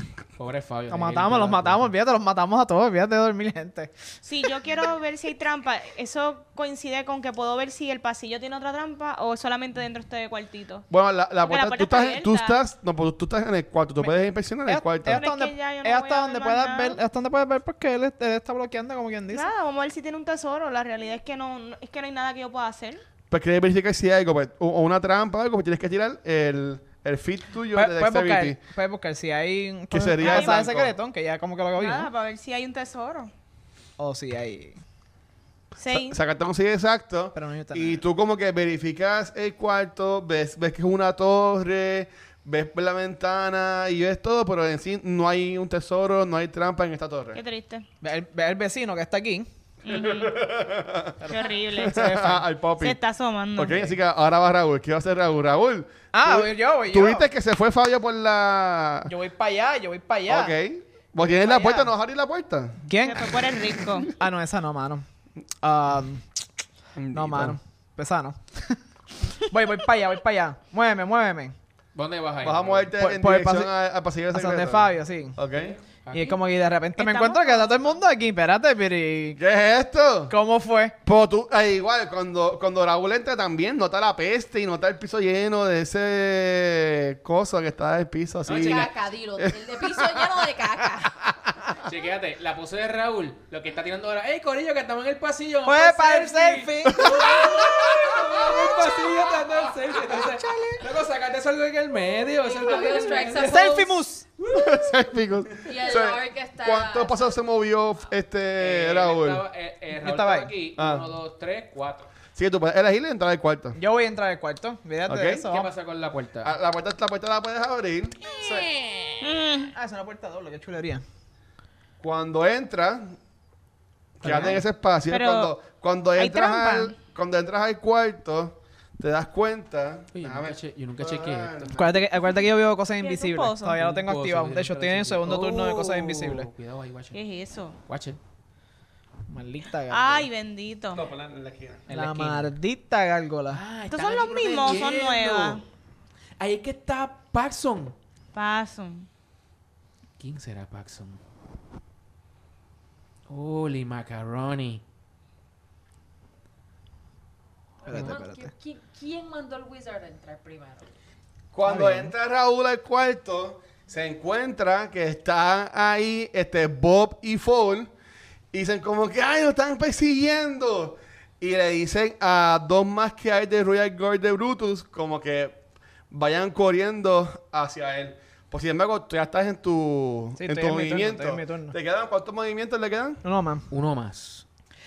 Pobre Fabio. Los tiene que matamos, limpiar los la matamos, culpa. olvídate, los matamos a todos, olvídate de dormir gente. Si yo quiero ver si hay trampa, ¿eso coincide con que puedo ver si el pasillo tiene otra trampa o solamente dentro de este cuartito? Bueno, la, la Porque puerta, la tú, puerta estás, está tú abierta. estás, no, pues tú estás en el cuarto, tú puedes inspeccionar el Es- cuarto. es hasta Pero es que donde- ya yo no es voy hasta a donde ver más puedas nada. ver, es hasta donde puedes ver porque él, él está bloqueando como quien dice. Nada, vamos a ver si tiene un tesoro. La realidad es que no, no- es que no hay nada que yo pueda hacer. Pues quieres verificar si hay algo, pues, o, o una trampa o algo, pues tienes que tirar el, el feed tuyo Puedes, de puedes buscar, Dexterity. puedes buscar si hay un Que sería un pasaje blanco. secretón, que ya como que lo Oh, vimos. Nada, para ver si hay un tesoro. O si hay. Sa- Seis. Sacarte un sí exacto. Pero no hay otra y nada. tú como que verificas el cuarto, ves, ves que es una torre, ves por la ventana y ves todo, pero en sí no hay un tesoro, no hay trampa en esta Qué torre. triste. Ve el, ve el vecino que está aquí. Qué horrible. Ah, Al Se poppy. está asomando. Ok, así que ahora va Raúl. ¿Qué va a hacer Raúl? Raúl, Ah, Tú- voy yo voy yo. tuviste que se fue Fabio por la... Yo voy para allá, yo voy para allá. Ok. Vos tienes Para la puerta, allá. no vas a abrir la puerta. ¿Quién? Se fue por el risco. Ah, no, esa no, mano. Ah, no, mano. Esa no. voy, voy para allá, voy para allá. Muéveme, muéveme. ¿Dónde vas a ir? Vas a este. moverte Por- en por el dirección pase- al, al pasillo O sea, de secreto. Fabio, sí. Ok. Y es como que de repente me Ah. Estamos- encuentro que está todo el mundo aquí. Espérate, pero ¿y ¿Qué es esto? ¿Cómo fue? Pero tú, ah, igual, cuando, cuando Raúl entra también, nota la peste y nota el piso lleno de ese cosa que está en el piso así. No, De chica. caca, dilo. El de piso lleno de caca. Chequéate, la pose de Raúl, lo que está tirando ahora. ¡Ey, Corillo, que estamos en el pasillo! Fue vamos para el selfie. el pasillo está dando el selfie. Entonces, luego sacate eso algo en el medio. Eso algo en Fabio el strikes medio. a Selfie mus. Selfies. Y el O sea, Lord que está- ¿Cuántos pasos se movió este Eh, Raúl? Estaba, eh, eh, Raúl estaba estaba ahí. aquí. Ah. Uno, dos, tres, cuatro. Sí, tú puedes elegir entrar al cuarto. Yo voy a entrar al cuarto. Fíjate Ok. de eso. ¿Qué pasa con la puerta? Ah, La puerta, la puerta la puedes abrir. Sí. Ah, es una puerta doble, qué chulería. Cuando entras, quédate en ese espacio. Pero, cuando, cuando, ¿hay entras trampa? al, cuando entras al cuarto, te das cuenta. Oye, yo Déjame- nunca che- yo nunca chequeé Ah, esto. Acuérdate que, acuérdate que yo veo cosas un invisibles. pozo. Todavía lo tengo Un pozo, activo. mira, De hecho, estoy en el segundo turno de cosas invisibles. Oh, Cuidado ahí, guache. ¿Qué es eso? Guache. Maldita gárgola. Ay, bendito. no, ponla en la esquina. En la esquina. maldita gárgola. Ah, Estos están son los aquí mismos, son protegiendo. nuevas. Ahí es que está Paxson. Paso. ¿Quién será Paxson? Holy macaroni. Espérate, espérate. ¿Qui- ¿Quién mandó al wizard a entrar primero? Cuando entra Raúl al cuarto, se encuentra que están ahí este, Bob y Fall. Y dicen como que, ¡ay, nos están persiguiendo! Y le dicen a dos más que hay de Royal Guard de Brutus como que vayan corriendo hacia él. Por sin embargo, tú ya estás en tu, Sí, en estoy tu en mi turno, movimiento. estoy en mi turno. ¿Te quedan cuántos movimientos le quedan? No, no, man. Uno más.